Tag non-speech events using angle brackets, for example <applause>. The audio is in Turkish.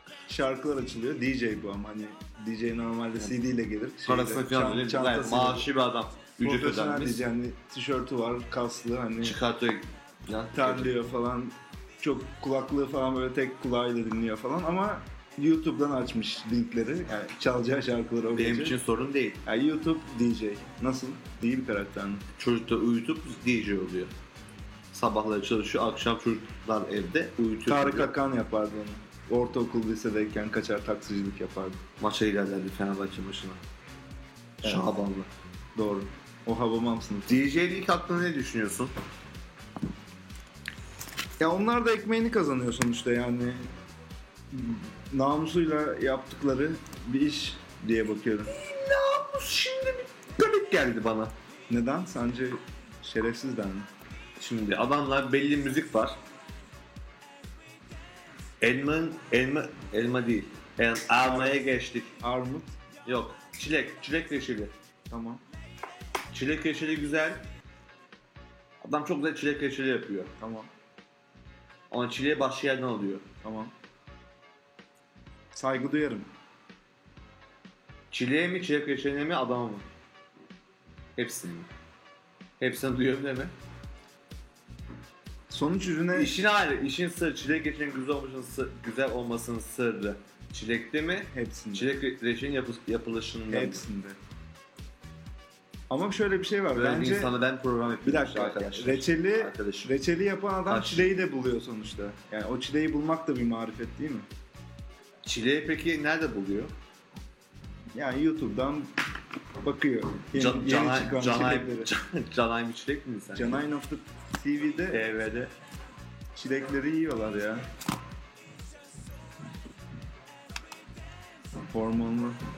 şarkılar açılıyor. DJ bu ama hani DJ normalde CD ile gelir. Şeyde, Parasını çan- falan ödeyip çantasıyla. gayet maaşı bir adam. Ücret Profesyonel ödenmiş. DJ yani tişörtü var, kaslı hani Çıkartıyor. Ya, terliyor falan. Çok kulaklığı falan böyle tek kulağıyla dinliyor falan ama YouTube'dan açmış linkleri. Yani çalacağı şarkıları o Benim gece. için sorun değil. Yani YouTube DJ. Nasıl? Değil bir karakter mi? Çocuk da uyutup DJ oluyor. Sabahları çalışıyor, akşam çocuklar evde uyutuyor. Tarık Akan yapardı onu. Ortaokul lisedeyken kaçar taksicilik yapardı. Maça ilerlerdi Fenerbahçe maçına. Evet. Şabanlı. Doğru. O Hababam sınıfı. DJ'lik hakkında ne düşünüyorsun? Ya onlar da ekmeğini kazanıyor sonuçta yani. Namusuyla yaptıkları bir iş diye bakıyorum. Şimdi bir garip geldi bana. Neden? Sence şerefsizden mi? Şimdi adamlar belli müzik var. Elmanın, elma, elma değil. Yani almaya geçtik. Armut. Yok. Çilek, çilek reçeli. Tamam. Çilek reçeli güzel. Adam çok güzel çilek reçeli yapıyor. Tamam. Ama çileği başka yerden alıyor. Tamam. Saygı duyarım. Çileğe mi, çilek reçeline mi, adama mı? Hepsini mi? Hepsini duyuyorum deme. Sonuç ürüne İşin hali, işin sırrı, çilek reçelinin güzel olmasının, sı- güzel olmasının sırrı. Çilekte mi? hepsinde. Çilek re- reçelinin yapı, yapılışında mı? Hepsinde. Ama şöyle bir şey var. Böyle bir Bence insana ben program yapıyorum bir dakika arkadaşlar. Reçeli Arkadaşım. reçeli yapan adam Aç. çileği de buluyor sonuçta. Yani o çileği bulmak da bir marifet değil mi? Çileği peki nerede buluyor? Yani YouTube'dan bakıyor. Yeni, Can, yeni Canay, çıkan Canay, <laughs> çilekleri. Can- Canay bir çilek mi sen? Canine of the TV'de TV'de. çilekleri yiyorlar ya. Hormonlu.